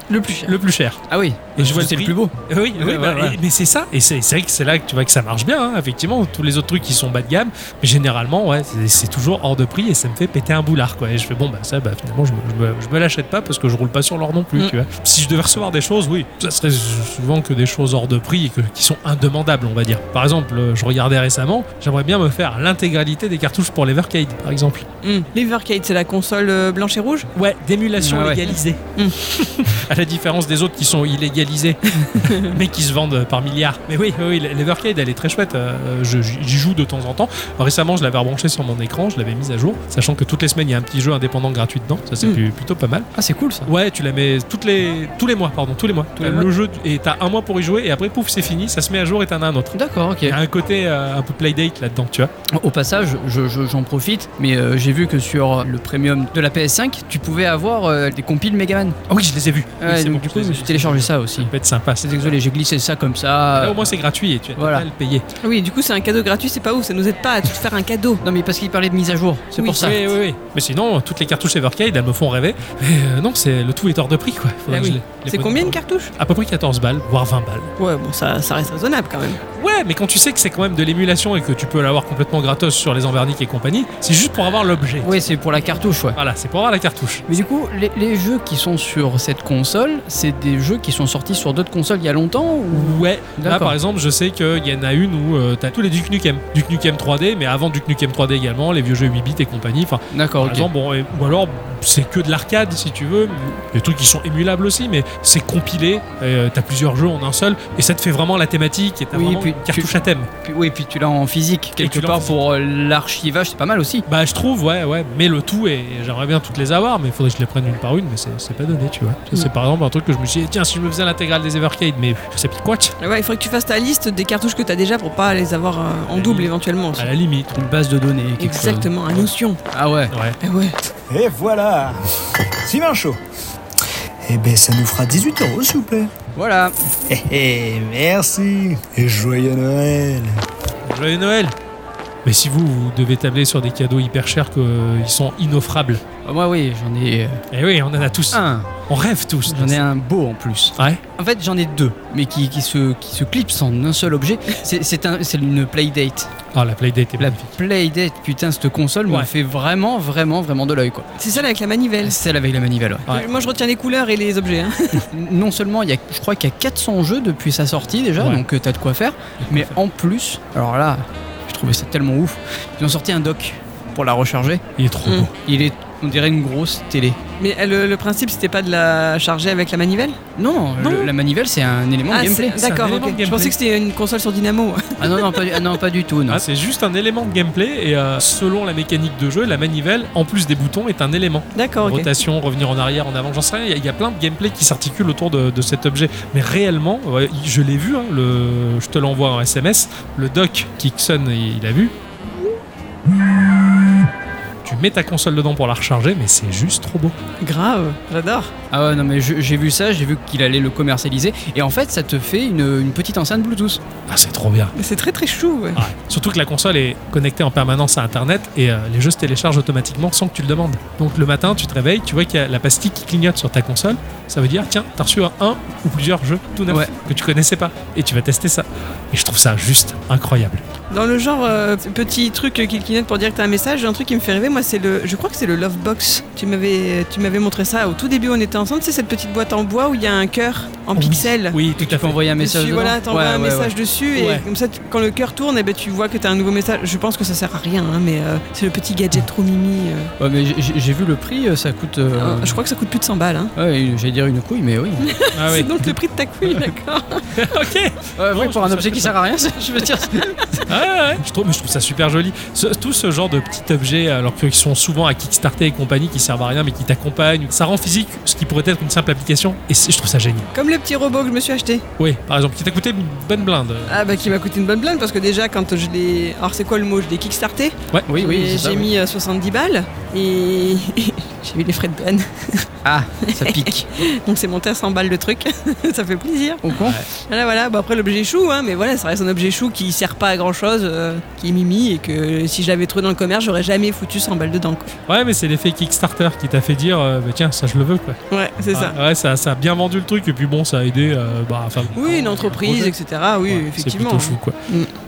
Le plus cher. le plus cher. Ah oui, Et je vois le c'est prix. le plus beau. Euh, Oui, oui, Ouais, bah, ouais, ouais. et- mais c'est ça, et c'est c'est vrai que c'est là que tu vois que ça marche bien, hein, effectivement. Tous les autres trucs qui sont bas de gamme, mais généralement, ouais, c'est- c'est toujours hors de prix et ça me fait péter un boulard, quoi. Et je fais, bon, bah ça, bah finalement, je me, je me- je me l'achète pas parce que je roule pas sur l'or non plus, Mm. tu vois. Si je devais recevoir des choses, oui, ça serait souvent que des choses hors de prix et que- qui sont indemandables, on va dire. Par exemple, euh, je regardais récemment, j'aimerais bien me faire l'intégralité des cartouches pour l'Evercade, par exemple. Mm. Hum. L'Evercade, c'est la console euh, blanche et rouge Ouais, d'émulation Ah ouais. légalisée. Mm. à la différence des autres qui sont illégalisés, mais qui se vendent par milliards. Mais oui, oui, oui, l'Evercade, elle est très chouette. euh, je- J'y joue de temps en temps. Récemment, je l'avais rebranché sur mon écran, je l'avais mise à jour, sachant que toutes les semaines, il y a un petit jeu indépendant gratuit dedans. Ça, c'est Mm. pu- plutôt pas mal. Ah, c'est cool ça. Ouais, tu la mets toutes les, tous les mois, pardon, tous les mois. Tous les Euh, mois. Le jeu, tu- et t'as un mois pour y jouer, et après, pouf, c'est fini, ça se met à jour et t'en as un autre. D'accord, ok. Il y a un côté euh, un peu playdate là-dedans, tu vois. Au passage, je- je- j'en profite, mais euh, j'ai vu que sur le premium de la PS5, tu pouvais avoir euh, des compiles Megaman. Ah oui, je les ai vus. Oui, Ouais, c'est donc bon, du je coup, les ai je me vus. suis téléchargé ça aussi. Ça peut être sympa. C'est désolé, j'ai glissé ça comme ça. Là, au moins, c'est gratuit et tu as Euh. Voilà. pas à le payer. Oui, du coup, c'est un cadeau gratuit, c'est pas ouf, ça nous aide pas à te faire un cadeau. Non, mais parce qu'il parlait de mise à jour, c'est Oui. pour ça. Oui, oui, oui. Mais sinon, toutes les cartouches Evercade, elles me font rêver. Mais euh, non, c'est le tout est hors de prix, quoi. Faudrait Eh Ah que oui. je les- les C'est prenne combien en une compte. cartouche À peu près 14 balles, voire 20 balles. Ouais, bon, ça, ça reste raisonnable quand même. Ouais, mais quand tu sais que c'est quand même de l'émulation et que tu peux l'avoir complètement gratos sur les Envernic et compagnie, c'est juste pour avoir l'objet. Oui, c'est pour la cartouche, ouais. Voilà, c'est pour avoir la cartouche. Mais du coup, les, les jeux qui sont sur cette console, c'est des jeux qui sont sortis sur d'autres consoles il y a longtemps ou... Ouais, là D'accord. par exemple, je sais qu'il y en a une où euh, t'as tous les Duke Nukem. Duke Nukem 3D, mais avant Duke Nukem 3D également, les vieux jeux 8 bits et compagnie. Enfin, D'accord, Par ok. exemple, bon, et- ou alors c'est que de l'arcade si tu veux, des trucs qui sont émulables aussi, mais c'est compilé, et, euh, t'as plusieurs jeux en un seul, et ça te fait vraiment la thématique, et t'as Oui, vraiment puis une cartouche à thème. Puis- oui, puis tu l'as en physique, quelque tu l'as en part pour euh, l'archivage, c'est pas mal aussi. Bah je trouve, ouais, ouais, mais le tout, et j'aimerais bien toutes les avoir, mais il faudrait que je les prenne une par une, mais c'est c'est pas donné, tu vois. Mm. Ça, C'est par exemple un truc que je me suis dit, tiens, si je me faisais l'intégrale des Evercade, mais pff, ça pique quoi tch Ah Ouais, il faudrait que tu fasses ta liste des cartouches que t'as déjà pour pas les avoir euh, en Oui. double éventuellement. aussi. À la limite. Une base de données, quelque chose. Exactement, un notion. Ah ouais. Ouais. Eh ouais. Et voilà Sylvain Chaud Eh ben, ça nous fera 18 euros, s'il vous plaît. Voilà. Eh, eh, merci Et joyeux Noël Joyeux Noël Mais si vous, vous devez tabler sur des cadeaux hyper chers qu'ils sont inoffrables. Ah, Moi, oui, j'en ai. euh, Eh oui, on en a tous. Un. On rêve tous. Ah. J'en ai un beau en plus. Ouais. En fait, j'en ai deux, mais qui, qui se, qui se clipsent en un seul objet. C'est c'est un- c'est une Playdate. Ah, la Playdate est La Playdate, putain, cette console m'a fait vraiment, vraiment, vraiment de l'œil, quoi. C'est celle avec la manivelle. Celle avec la manivelle, ouais. Moi, je retiens les couleurs et les objets. hein. non seulement il y a, je crois qu'il y a 400 jeux depuis sa sortie déjà, Ouais. donc euh, t'as de quoi faire. mais en plus, alors là, je trouvais ça tellement ouf. Ils ont sorti un dock pour la recharger. Il est trop Mm. beau. Il est, on dirait une grosse télé. Mais euh, le, le principe, c'était pas de la charger avec la manivelle Non, le- la manivelle c'est un élément de Ah, gameplay. c'est- d'accord, ok. je pensais que c'était une console sur dynamo. Ah non, non, pas, du- ah non, pas du tout. Non. Ah, c'est juste un élément de gameplay et euh, selon la mécanique de jeu, la manivelle, en plus des boutons, est un élément. D'accord, Ah, ok. Rotation, revenir en arrière, en avant, j'en sais rien. Il y a- Il y, a plein de gameplay qui s'articule autour de, de cet objet. Mais réellement, ouais, je l'ai vu, hein, le, je te l'envoie en SMS, le doc Kixon, il, il a vu. Tu mets ta console dedans pour la recharger, mais c'est juste trop beau. Grave, j'adore. Ah ouais, non, mais je- j'ai vu ça, j'ai vu qu'il allait le commercialiser. Et en fait, ça te fait une, une petite enceinte Bluetooth. Ah, c'est trop bien. Mais C'est très très chou. ouais. Ouais. Surtout que la console est connectée en permanence à Internet et euh, les jeux se téléchargent automatiquement sans que tu le demandes. Donc le matin, tu te réveilles, tu vois qu'il y a la pastille qui clignote sur ta console. Ça veut dire, tiens, t'as reçu un, un ou plusieurs jeux tout neufs que tu connaissais pas et tu vas tester ça. Et je trouve ça juste incroyable. Dans le genre euh, petit truc qui clignote pour dire que t'as un message, un truc qui me fait rêver, moi c'est le, je crois que c'est le Love Box. Tu m'avais, tu m'avais montré ça au tout début, on était ensemble. C'est cette petite boîte en bois où il y a un cœur en pixels. Oui, tout à fait. Envoyer un message. Dessus, dedans. voilà, t'envoies Ouais, un ouais, message ouais. dessus et Ouais. comme ça, tu- quand le cœur tourne, eh ben, tu vois que t'as un nouveau message. Je pense que ça sert à rien, hein, mais euh, c'est le petit gadget trop mimi. euh. Ouais, mais j'ai- j'ai vu le prix, euh, ça coûte. euh, Euh, je crois que ça coûte plus de 100 balles. hein. Ouais, une- j'allais dire une couille, mais oui. Ah C'est donc le prix de ta couille, d'accord ok. oui, pour un objet qui sert à rien, ça, je veux dire. Ah ouais, je trouve, mais je trouve ça super joli. Ce- tout ce genre de petits objets, euh, alors qu'ils sont souvent à Kickstarter et compagnie, qui servent à rien mais qui t'accompagnent, ça rend physique ce qui pourrait être une simple application. Et c'est- je trouve ça génial. Comme le petit robot que je me suis acheté. Oui, par exemple, qui t'a coûté une bonne blinde. Ah bah qui m'a coûté une bonne blinde parce que déjà quand je l'ai... Alors c'est quoi le mot Je l'ai kickstarté Ouais, oui, oui, Et c'est ça, J'ai oui. mis euh, 70 balles et j'ai eu les frais de douane. Ah, ça pique. Donc c'est monté à 100 balles le truc. ça fait plaisir. Au con. Voilà, voilà. Bon, après l'objet chou, hein, mais voilà, ça reste un objet chou qui sert pas à grand chose, qui est mimi et que si je l'avais trouvé dans le commerce, j'aurais jamais foutu 100 balles dedans. quoi. Ouais, mais c'est l'effet Kickstarter qui t'a fait dire, euh, bah, tiens, ça je le veux quoi. Ouais, c'est ça. Ouais, ça, ça a bien vendu le truc et puis bon, ça a aidé. euh, bah, enfin, Oui, une entreprise, projet. etc. Oui, c'est effectivement. plutôt chou quoi.